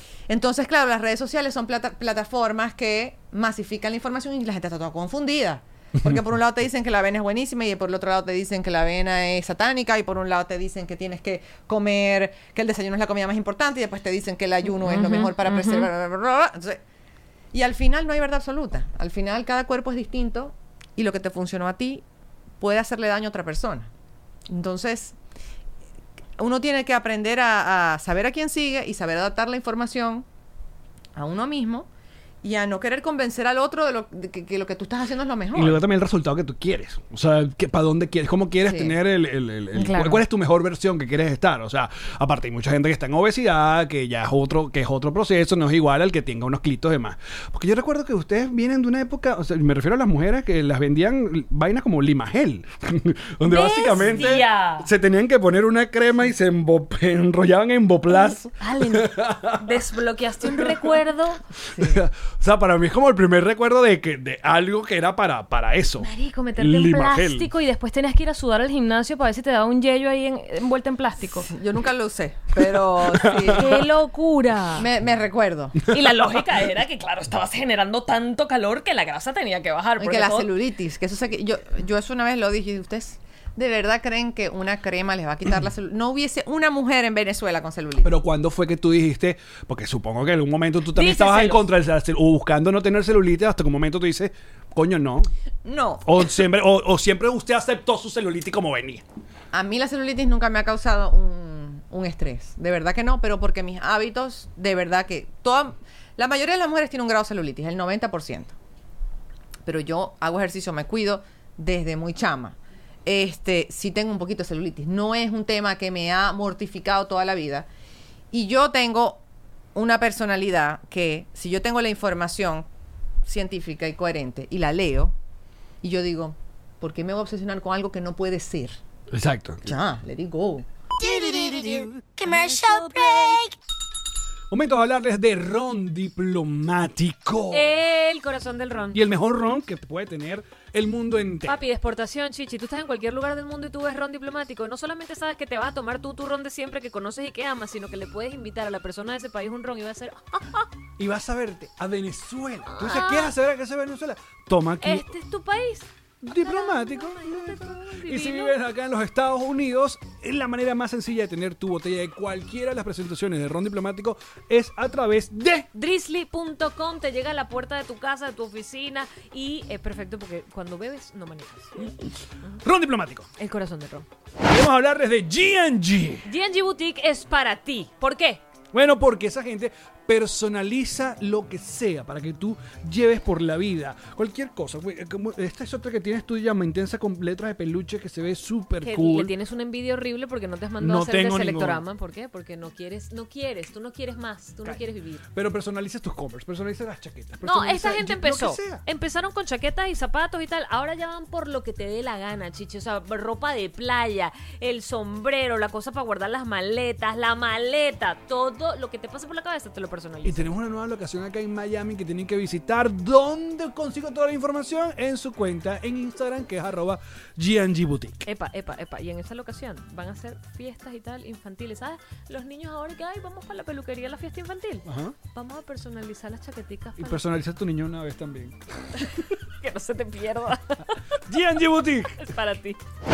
Entonces, claro, las redes sociales son plata- plataformas que masifican la información y la gente está toda confundida. Porque por un lado te dicen que la avena es buenísima y por el otro lado te dicen que la avena es satánica y por un lado te dicen que tienes que comer, que el desayuno es la comida más importante y después te dicen que el ayuno es lo mejor para preservar. bla, bla, bla, bla. Entonces, y al final no hay verdad absoluta. Al final cada cuerpo es distinto y lo que te funcionó a ti puede hacerle daño a otra persona. Entonces, uno tiene que aprender a, a saber a quién sigue y saber adaptar la información a uno mismo y a no querer convencer al otro de, lo, de que, que lo que tú estás haciendo es lo mejor. Y luego también el resultado que tú quieres. O sea, ¿para dónde quieres? ¿Cómo quieres Sí. tener el... el- el- el- Claro. cuál, cuál es tu mejor versión que quieres estar? O sea, aparte hay mucha gente que está en obesidad, que ya es otro, que es otro proceso, no es igual al que tenga unos clitos de más. Porque yo recuerdo que ustedes vienen de una época, o sea, me refiero a las mujeres que las vendían vainas como limagel, donde básicamente se tenían que poner una crema y se enrollaban en Boplas. Desbloqueaste un recuerdo. O sea, para mí es como el primer recuerdo de que de algo que era para, para eso. Marico, meterte en plástico y después tenías que ir a sudar al gimnasio para ver si te daba un yello ahí en- envuelto en plástico. Yo nunca lo usé, pero sí. ¡Qué locura! me, me recuerdo. Y la lógica era que, claro, estabas generando tanto calor que la grasa tenía que bajar. Y que la celulitis, que eso sé que yo, yo eso una vez lo dije, ¿ustedes de verdad creen que una crema les va a quitar la celulitis? No hubiese una mujer en Venezuela con celulitis. Pero ¿cuándo fue que tú dijiste? Porque supongo que en un momento tú también Díceselos. estabas en contra del cel- o buscando no tener celulitis hasta que un momento tú dices, coño, no. no, O siempre, o, o siempre usted aceptó su celulitis como venía. a mí la celulitis nunca me ha causado un, un estrés. De verdad que no, pero porque mis hábitos, de verdad que toda, la mayoría de las mujeres tienen un grado de celulitis, el 90%. Pero yo hago ejercicio, me cuido desde muy chama. Este, sí tengo un poquito de celulitis. No es un tema que me ha mortificado toda la vida. Y yo tengo una personalidad que, si yo tengo la información científica y coherente y la leo, y yo digo, ¿por qué me voy a obsesionar con algo que no puede ser? Exacto. Ya, let it go. Commercial break. Momento de hablarles de ron diplomático. El corazón del ron. Y el mejor ron que puede tener el mundo entero. Papi, de exportación, chichi. Tú estás en cualquier lugar del mundo y tú ves ron diplomático. No solamente sabes que te vas a tomar tú tu ron de siempre que conoces y que amas, sino que le puedes invitar a la persona de ese país un ron y va a ser, "Ah, Y vas a verte a Venezuela. Tú dices, ¿quieres saber a qué es Venezuela? Toma aquí. este es tu país. Diplomático. Y si vives acá en los Estados Unidos, es la manera más sencilla de tener tu botella de cualquiera de las presentaciones de ron diplomático es a través de Drizzly.com te llega a la puerta de tu casa, de tu oficina y es perfecto porque cuando bebes no manejas. ron diplomático. El corazón del ron. Queremos hablarles de G&G. GNG Boutique es para ti. ¿Por qué? Bueno, porque esa gente personaliza lo que sea para que tú lleves por la vida. Cualquier cosa. Como Esta es otra que tienes tú, llama intensa con letras de peluche que se ve súper cool. le tienes una envidia horrible porque no te has mandado No a hacer tengo selectorama. ¿Por qué? Porque no quieres, no quieres, tú no quieres más, tú no quieres vivir. Pero personalizas tus covers, personalizas las chaquetas. No, personaliza esta gente empezó. Empezaron con chaquetas y zapatos y tal. Ahora ya van por lo que te dé la gana, chichi. O sea, ropa de playa, el sombrero, la cosa para guardar las maletas, la maleta, todo lo que te pase por la cabeza te lo Y tenemos una nueva locación acá en Miami que tienen que visitar. ¿Dónde consigo toda la información? En su cuenta en Instagram, que es arroba GNG Boutique. Epa, epa, epa. Y en esa locación van a hacer fiestas y tal infantiles. ¿Sabes? Los niños ahora que, ay, vamos para la peluquería la fiesta infantil. Ajá. Vamos a personalizar las chaqueticas Y personaliza a tu niño una vez también. que no se te pierda. GNG Boutique. es para ti.